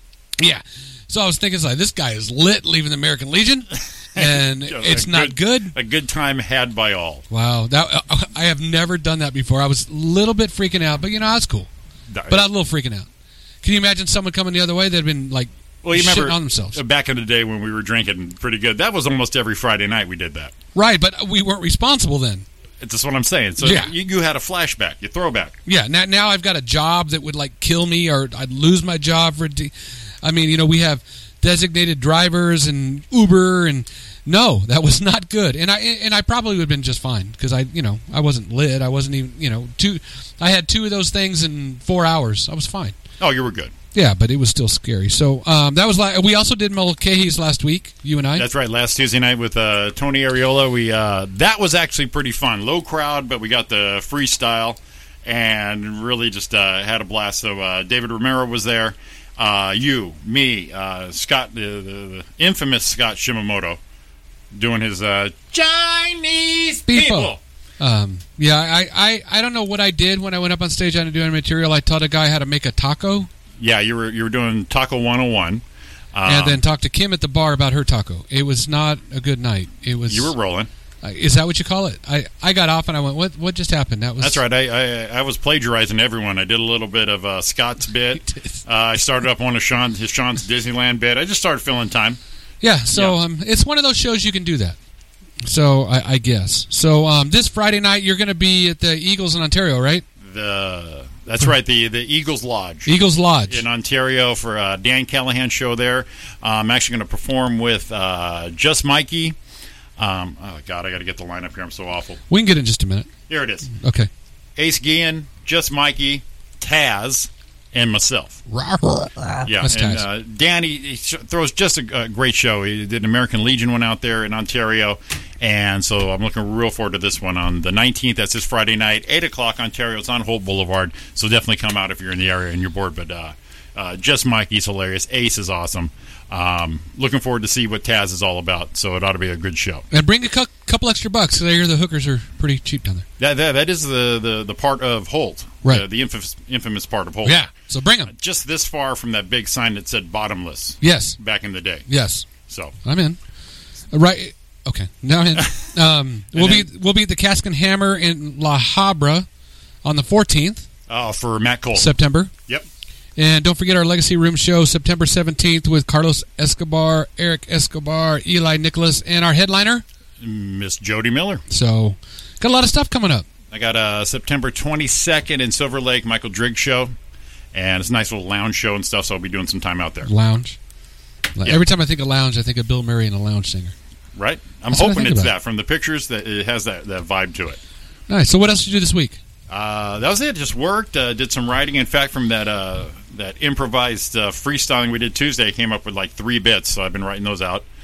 Yeah. So I was thinking, it's like, this guy is lit leaving the American Legion, and Yeah, it's a not good. A good time had by all. Wow, that I have never done that before. I was a little bit freaking out, but you know that's cool. But I was a little freaking out. Can you imagine someone coming the other way? They'd have been like, well, you shitting remember on themselves. uh, back in the day when we were drinking pretty good. That was almost every Friday night we did that. right? But we weren't responsible then. That's what I'm saying. So Yeah. you, you had a flashback, you throwback. Yeah. Now, now I've got a job that would like kill me, or I'd lose my job for. De- I mean, you know, we have designated drivers and Uber, and no, that was not good. And I and I probably would have been just fine because I, you know, I wasn't lit. I wasn't even, you know, two. I had two of those things in four hours. I was fine. Oh, you were good. Yeah, but it was still scary. So um, that was like we also did Mulcahy's last week. You and I. That's right. Last Tuesday night with uh, Tony Ariola, we uh, that was actually pretty fun. Low crowd, but we got the freestyle and really just uh, had a blast. So uh, David Romero was there. Uh, you, me, uh, Scott, the, the, the infamous Scott Shimamoto, doing his uh, Chinese people. People. um, yeah, I, I I don't know what I did when I went up on stage. I didn't do any material. I taught a guy how to make a taco, Yeah, you were you were doing Taco 101. Uh, and then talked to Kim at the bar about her taco. It was not a good night. It was. you were rolling. uh, is that what you call it? I, I got off and I went. What what just happened? That was That's right. I, I I was plagiarizing everyone. I did a little bit of uh, Scott's bit. did. Uh, I started up one of Sean his Sean's Disneyland bit. I just started filling time. Yeah. So Yeah. Um, it's one of those shows you can do that. So I, I guess. So um, this Friday night you're going to be at the Eagles in Ontario, right? The that's right. The the Eagles Lodge. Eagles Lodge. in Ontario for uh, Dan Callahan show there. Uh, I'm actually going to perform with uh, Just Mikey. Um, oh God, I got to get the lineup here. I'm so awful. we can get in just a minute. Here it is: Okay. Ace Gian, Just Mikey, Taz, and myself. Yeah, That's and Taz. uh, Danny he sh- throws just a, a great show. He did an American Legion one out there in Ontario, and so I'm looking real forward to this one on the 19th. That's this Friday night, eight o'clock, Ontario. It's on Holt Boulevard, so definitely come out if you're in the area and you're bored. But uh, uh, just Mikey's hilarious. Ace is awesome. Um, looking forward to see what Taz is all about. So it ought to be a good show. And bring a cou- couple extra bucks 'cause I hear the hookers are pretty cheap down there. That that, that is the, the the part of Holt, Right. The, the infamous infamous part of Holt. Yeah. So bring them. just this far from that big sign that said "bottomless" Yes. back in the day. Yes. So. I'm in. Uh, Right. Okay. Now in. Um, we'll be we'll be at the Cask and Hammer in La Habra on the 14th Oh, for Matt Cole. September. Yep. And don't forget our Legacy Room show September 17th with Carlos Escobar, Eric Escobar, Eli Nicholas, and our headliner. Miss Jody Miller. So got a lot of stuff coming up. I got uh, September 22nd in Silver Lake, Michael Drigg show. And it's a nice little lounge show and stuff, so I'll be doing some time out there. Lounge. Like, Yeah. Every time I think of lounge, I think of Bill Murray and a lounge singer. Right? I'm That's what I hoping think it's about. that. From the pictures, that it has that, that vibe to it. Nice. So what else did you do this week? Uh, that was it. Just worked. Uh, did some writing. In fact, from that uh, that improvised uh, freestyling we did Tuesday, I came up with like three bits, so I've been writing those out.